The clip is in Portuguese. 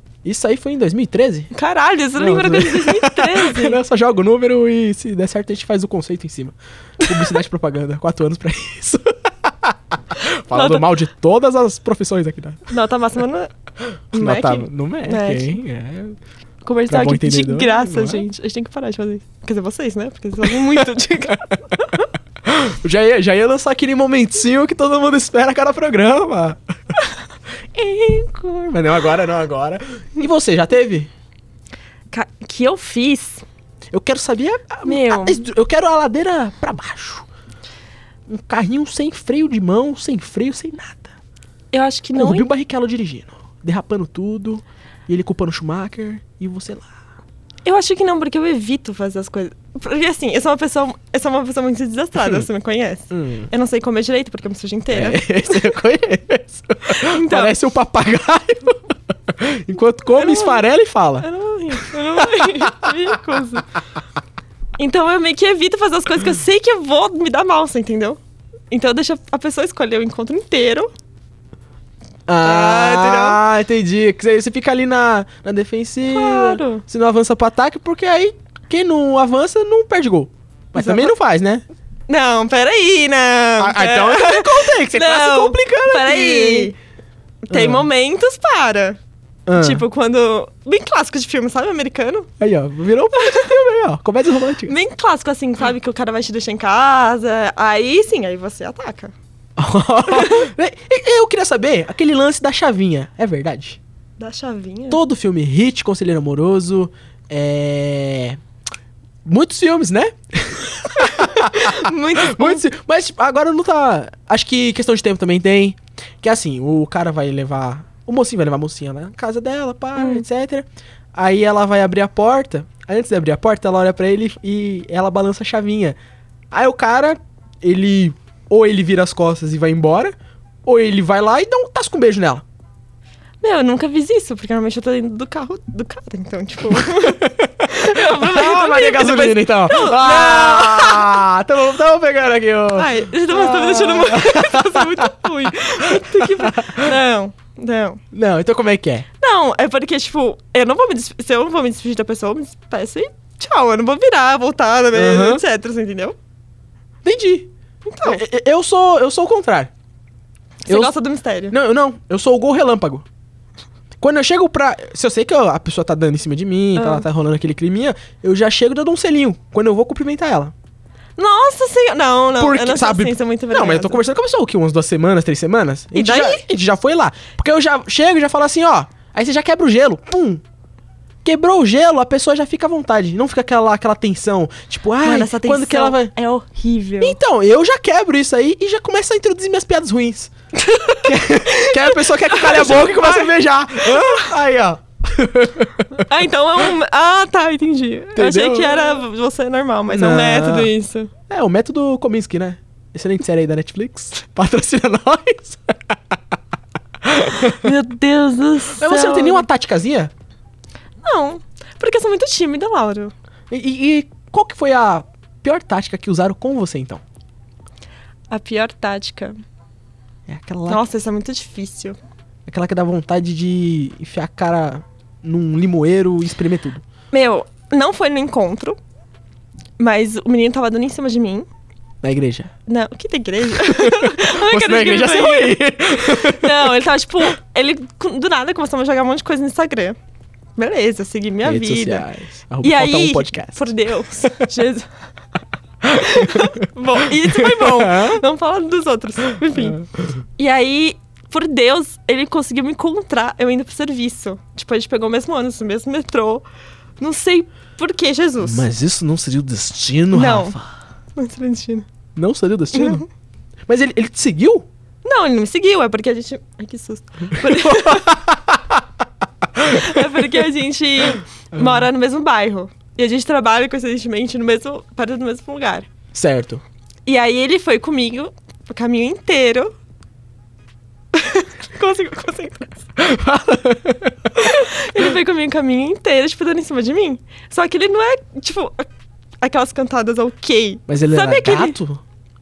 Isso aí foi em 2013? Caralho, você lembra tudo dele de 2013? Eu só jogo o número e se der certo a gente faz o conceito em cima. Publicidade e propaganda, quatro anos pra isso. Falando Nota- mal de todas as profissões aqui, né? Nota máxima no, tá no Mac. Nota- tá no Mac, Mac. hein? É. Comercial Pra bom aqui de entendedor, graça, não é? gente. A gente tem que parar de fazer isso. Quer dizer, vocês, né? Porque vocês fazem muito de graça. Eu Já ia, já ia lançar aquele momentinho que todo mundo espera a cada programa. Anchor. Mas não agora, não agora. E você, já teve? Ca- que eu fiz. Eu quero saber... a- a- Meu. a- eu quero a ladeira pra baixo. Um carrinho sem freio de mão, sem freio, sem nada. Eu acho que Não, o não. Rubinho Barrichello dirigindo. Derrapando tudo. E ele culpando o Schumacher. E você lá. Eu acho que não, porque eu evito fazer as coisas. Porque assim, eu sou uma pessoa, eu sou uma pessoa muito desastrada, você me conhece. Hum. Eu não sei comer direito porque eu me sujo inteira. É, esse eu conheço. Então. Parece um papagaio. Enquanto come, esfarela e fala. Eu não ri, eu não ri, me recuso. Então eu meio que evito fazer as coisas que eu sei que eu vou me dar mal, você entendeu? Então eu deixo a pessoa escolher o encontro inteiro. Ah, entendi. Que Você você fica ali na, na defensiva. Claro. Você não avança pro ataque, porque aí quem não avança não perde gol. Mas Exato. também não faz, né? Não, peraí, não. Ah, pera- então eu me contei, que você tá se É. Não, complicando Peraí. aqui. Tem Ah. momentos para. Ah, Tipo, quando. Bem clássico de filme, sabe? Americano. Aí, ó, virou um ponto de filme aí, ó. Comédia romântica. Bem clássico, assim, sabe? Que o cara vai te deixar em casa. Aí sim, aí você ataca. E- e Eu queria saber, aquele lance da chavinha, é verdade? Dá chavinha. Todo filme hit, Conselheiro Amoroso, é... Muitos filmes, né? Muito. Muitos fi- Mas tipo, agora não tá... Acho que questão de tempo também tem. Que é assim, o cara vai levar... O mocinho vai levar a mocinha na casa dela, pá, Hum. etc. Aí ela vai abrir a porta. Aí antes de abrir a porta, ela olha pra ele e ela balança a chavinha. Aí o cara, ele... Ou ele vira as costas e vai embora, ou ele vai lá e dá um tasco um beijo nela. Meu, eu nunca fiz isso, porque normalmente eu tô dentro do carro do cara, então, tipo. eu aproveito Ah, Maria mesmo, depois- Gasolina, então. Ah, tamo, tamo pegando aqui o... Ai, você tá tá me Ah. deixando muito, tá muito ruim. Puta que pa- Não, não. Não, então como é que é? Não, é porque, tipo, eu não vou me despe- Se eu não vou me despedir da pessoa, eu me despeço e tchau. Eu não vou virar, voltar, né, Aham. etc. Você entendeu? Entendi. Então, Eu- Eu, eu sou, eu sou o contrário. você eu- gosta do mistério. Não, eu não. Eu sou o gol relâmpago. Quando eu chego pra... Se eu sei que eu- a pessoa tá dando em cima de mim, tá, Ah. lá, tá rolando aquele climinha, eu já chego e eu dou um selinho. Quando eu vou cumprimentar ela. Nossa senhora. Não, não. Porque, eu não sou sabe- assim, sou muito Não, mas eu tô vergonhosa. conversando com a pessoa o quê? Umas duas semanas, três semanas? A E gente já- daí? a gente já foi lá. Porque eu já chego e já falo assim, ó. Aí você já quebra o gelo. Pum! Quebrou o gelo, a pessoa já fica à vontade. Não fica aquela, aquela tensão. Tipo, ai, Mano, essa quando que ela vai. É horrível. Então, eu já quebro isso aí e já começo a introduzir minhas piadas ruins. que, que a pessoa quer que eu cale a boca e começa a me beijar. Hã? Aí, ó. Ah, então é um. Ah, tá, entendi. Eu achei Entendeu? que era você normal, mas é Não. um método isso. É, o método Kominsky, né? Excelente série aí da Netflix. Patrocina nós. Meu Deus do céu. Mas você não tem nenhuma táticazinha? Não, porque eu sou muito tímida, Lauro. E, e- e qual que foi a pior tática que usaram com você, então? A pior tática. É aquela, lá- Nossa, isso é muito difícil. aquela que dá vontade de enfiar a cara num limoeiro e espremer tudo. Meu, não foi no encontro, mas o menino tava dando em cima de mim. Na igreja. Não, que da igreja? Você na igreja, você é ruim. Não, ele tava tipo. Ele do nada começou a jogar um monte de coisa no Instagram. Beleza, segui minha Redes vida. sociais. Arroba E Falta aí, um podcast. por Deus, Jesus. bom, isso foi bom. Não fala dos outros. Enfim. E aí, por Deus, ele conseguiu me encontrar eu indo pro serviço. Tipo, a gente pegou o mesmo ônibus, o mesmo metrô. Não sei por que, Jesus. Mas isso não seria o destino, Não. Rafa? Não, é Trentino. Não seria o destino? Mas ele, ele te seguiu? Não, ele não me seguiu, é porque a gente. Ai, que susto. Por- é porque a gente É. mora no mesmo bairro. E a gente trabalha coincidentemente no mesmo. perto do mesmo lugar. Certo. E aí ele foi comigo o caminho inteiro. Consigo concentrar. Ele foi comigo o caminho inteiro, tipo, dando em cima de mim. Só que ele não é, tipo, a- aquelas cantadas ok. Mas ele Sabe era aquele- gato?